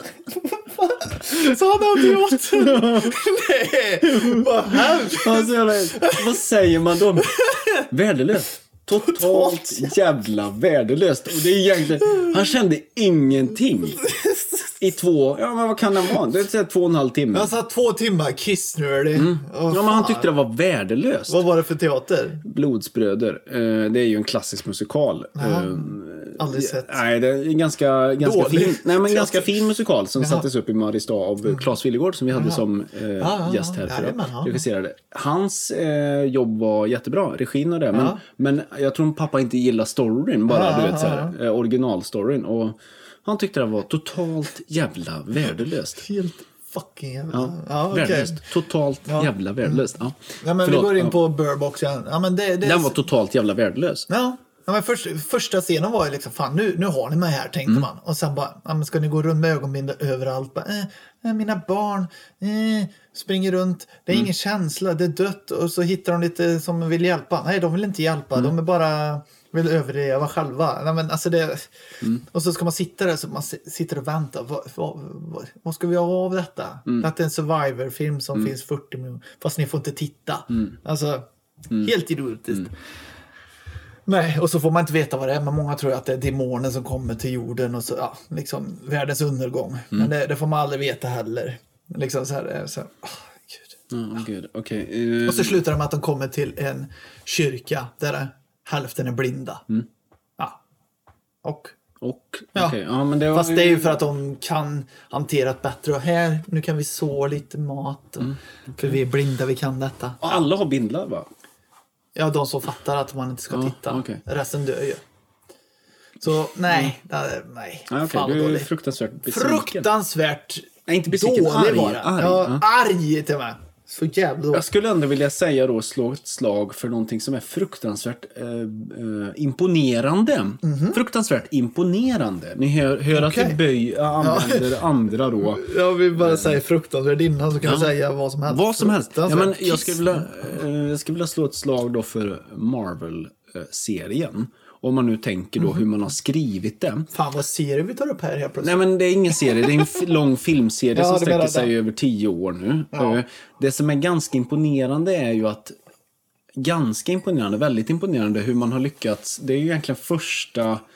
Sa han idioten? Nej, vad hemskt! Alltså, jävla, vad säger man då? Värdelöst. Totalt jävla värdelöst. Och det är egentligen, han kände ingenting. I två, ja men vad kan han vara? Det är så här två och en halv timme. Jag satt två timmar kissnödig. Åh, Mm. Ja men han fan. tyckte det var värdelöst. Vad var det för teater? Blodsbröder, eh, det är ju en klassisk musikal. Eh, Aldrig sett. Nej, det är en ganska, ganska, Dålig. fin, nej, men ganska fin musikal som Jaha. Mm. sattes upp i Mariestad av Claes Willegård som vi hade som eh, ja, gäst här ja, förra. jajamän, ja. Regisserade. Hans eh, jobb var jättebra, regin och det. Men, Ja. men jag tror pappa inte gillar storyn, bara Ja, du ja, vet, så här, eh, originalstoryn. Och han tyckte det var totalt jävla värdelöst. Helt fucking jävla... Ja, Ja, okej. värdelöst. Totalt jävla värdelöst. Ja. Ja, men Förlåt. vi går in Ja. på Burbox igen. Ja, men det, det... Den var totalt jävla värdelös. Ja. Ja, men först, första scenen var ju liksom, fan nu, nu har ni mig här, tänkte man. Och sen bara, ja, men ska ni gå runt med ögonbindel överallt? Bara, eh, eh, mina barn eh, springer runt, det är ingen känsla, det är dött. Och så hittar de lite som vill hjälpa. Nej, de vill inte hjälpa, de är bara vill överleva själva. Nej, men alltså det, Och så ska man sitta där, så man si- sitter och väntar. Vad, vad, vad, vad ska vi ha av detta? Att det är en survivor-film som finns 40 miljoner, fast ni får inte titta. Alltså, Helt idiotiskt. Nej, och så får man inte veta vad det är, men många tror att det är demonen som kommer till jorden och så, ja, liksom världens undergång. Men det, det får man aldrig veta heller. Liksom så här, det är så här, ah, gud. Ja, oh, gud. Okej. eh, Och så slutar det med att de kommer till en kyrka där hälften är blinda. Ja. Och? och? Ja. okej. Ja, men det var Fast det är ju för att de kan hantera det bättre. Och här, nu kan vi så lite mat. Och, För vi är blinda, vi kan detta. Och alla har bindlar, va? Ja, de som fattar att man inte ska Ja, titta. okej. Mm. Resten dör ju. Så nej, nej, nej. Ja, okej, Fan vad du är dålig. fruktansvärt besviken. Fruktansvärt Nej, inte besviken. Arg, var den. arg, ja, ja. arg till och med. Så jävla dålig. Jag skulle ändå vilja säga då, slå ett slag för någonting som är fruktansvärt eh, eh, imponerande. Fruktansvärt imponerande. Ni hör, hör att Mhm. Okej. jag böj, jag använder andra då. Jag vill bara säga fruktansvärd innan så kan jag säga Mm. vad som helst. Vad som helst. Ja, men Fruktansvärt jag, skulle vilja, eh, jag skulle vilja slå ett slag då för Marvel-serien. Om man nu tänker Mhm. då hur man har skrivit det. Fan vad serier vi tar upp här helt plötsligt. Nej, men det är ingen serie. Det är en f- lång filmserie Ja, som du menar sträcker sig det. över tio år nu. Eh, Det som är ganska imponerande är ju att Ganska imponerande, väldigt imponerande hur man har lyckats. Det är ju egentligen första